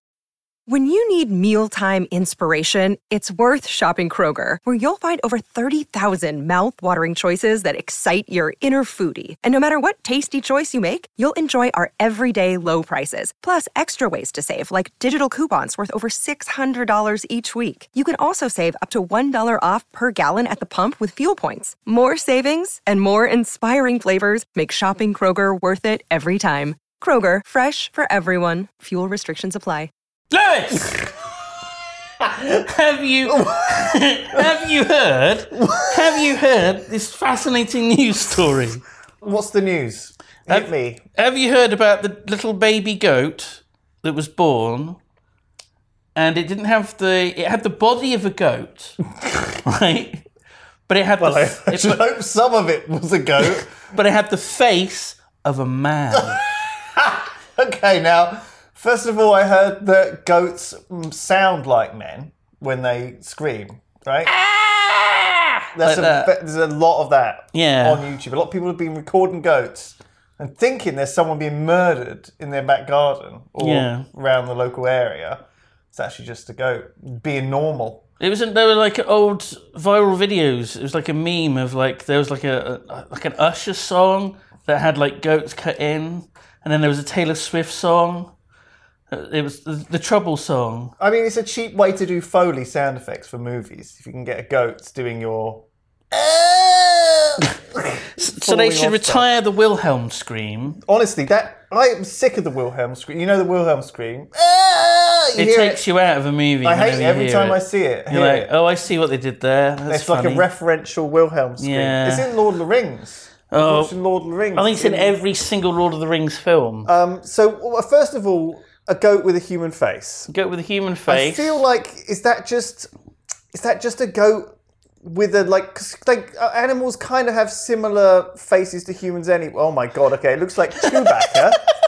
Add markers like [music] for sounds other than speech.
When you need mealtime inspiration, it's worth shopping Kroger, where you'll find over 30,000 mouthwatering choices that excite your inner foodie. And no matter what tasty choice you make, you'll enjoy our everyday low prices, plus extra ways to save, like digital coupons worth over $600 each week. You can also save up to $1 off per gallon at the pump with fuel points. More savings and more inspiring flavors make shopping Kroger worth it every time. Kroger, fresh for everyone. Fuel restrictions apply. Lewis! have you have you heard have you heard this fascinating news story? What's the news? Hit me. Have you heard about the little baby goat that was born and it didn't have the it had the body of a goat. right? But it had Well, [laughs] I, the, I it- should hope some of it was a goat. [laughs] but it had the face of a man. okay, now, first of all, I heard that goats mm, sound like men when they scream, right? There's, Ah! Like that. a, there's a lot of that Yeah. on YouTube. A lot of people have been recording goats and thinking there's someone being murdered in their back garden or Yeah. around the local area. It's actually just a goat being normal. It wasn't. There were like old viral videos. It was like a meme of like there was like a, a like an Usher song that had like goats cut in, and then there was a Taylor Swift song. Uh, It was the, the Trouble song. I mean, it's a cheap way to do Foley sound effects for movies. If you can get a goat doing your. So they Falling should off retire the Wilhelm scream. Honestly, that I am sick of the Wilhelm scream. You know the Wilhelm scream. Ah, you It hear takes you out of a movie. I whenever hate it you every hear time I see it. You're hear like, it. oh, I see what they did there. That's it's like a funny." referential Wilhelm scream. Yeah. It's in Lord of the Rings. Oh. Oh, Lord of the Rings. I think it's in every single Lord of the Rings film. Um, so well, first of all, a goat with a human face. Goat with a human I face. feel like is that just is that just a goat with a like 'cause, like uh, animals kind of have similar faces to humans anyway. Oh my god! Okay, it looks like [laughs] Chewbacca.